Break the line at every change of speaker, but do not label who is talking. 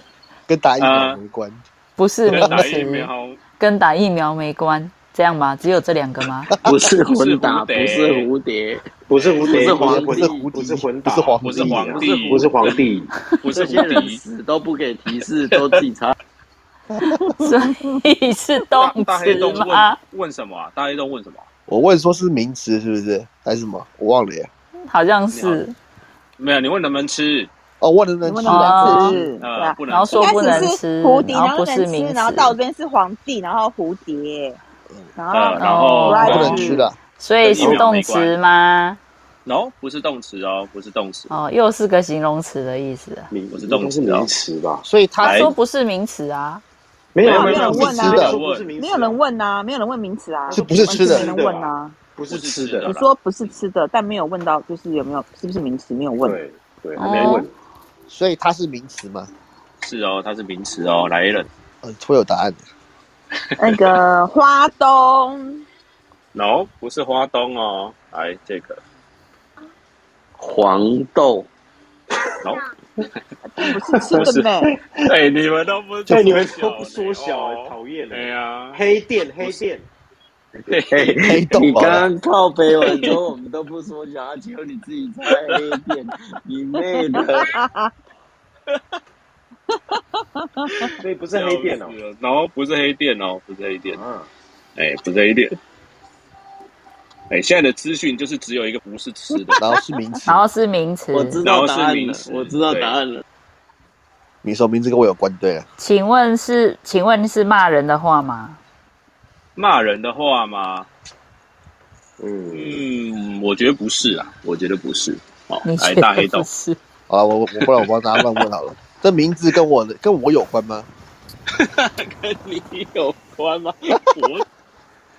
跟打疫苗无关。
不是
跟
名
打疫
词，
苗
跟打疫苗没关，这样吗？只有这两个吗？
不是混打，
不
不
是
是
蝴
蝴蝶，
不是蝴
不
蝶，
是
不
皇
是
帝
不是蝴不是混打，
不是皇
不是皇帝，
不是皇帝，
不
这
是
些
胡
人
迪，
死都不给提示，都自己查。
所以是动
大 大 黑洞
词吗
呃
问？问什么啊？大黑洞问什么啊？
我问说是名词是不是还是什么？我忘了耶。
好像是，
没有，你问能不能吃？
哦，问能不能
不
吃
能
啊？
能
哦
吃，对
呃
啊，。
不能吃。
然 后说不能
一开始
吃
是蝴蝶，
然后
然后
不
能
是名
吃，
词
然后到这边是皇帝，然后蝴蝶，然后
呃，然后
哦
不
然后
能吃的，
所以是动词吗？
no，不是动词哦，不是动词，
哦，又是个形容词的意思啊。
名
我是
应该是
动词哦
名词吧？
所以
他
他
说不是名词啊，
没
有
有
没有
人问啊
名词的
没有人问
是名词的
没有人问呐，没有人问名词啊，
是不是吃的
完全没人问啊。
不是
不是
吃
吃的
的
你
啦
啦，
说不是吃的，但没有问到就是有没有是不是名词，没有问。哦
对对，还没问。
所以它是名词吗？
是哦，它是名词哦，来人
嗯，会有答案的。
那个花东，
，no，不是花东哦，来这个
黄豆，
no，
不是吃的呢，
哎， 你们都不，
哎，你们都不缩小，哎
哦
讨厌
哎
哎！
呀，
黑店，黑店，
黑洞
你
宝
刚
了
刚靠北完之后，我们都不说想要求你自己猜黑 店，你妹的！
所以不是黑店哦。
，no，不是黑店哦，不是黑店，
啊，
哎，不是黑店，哎，现在的资讯就是只有一个不是吃 的，
然后是名词
然，后是名词。
我知道答
然后是
案
名
了
词，
我知道答案了。
你说名字跟我有关对了。
请问是请问是骂人的话吗？
骂人的话嘛，
嗯，
嗯，我觉得不是啊，我觉得不是，好，
你
来
觉
哎大黑
得
洞
不。是？
好了，我我不然我帮大家乱问好了。这名字跟我的跟我有关吗？
跟你有关 吗？我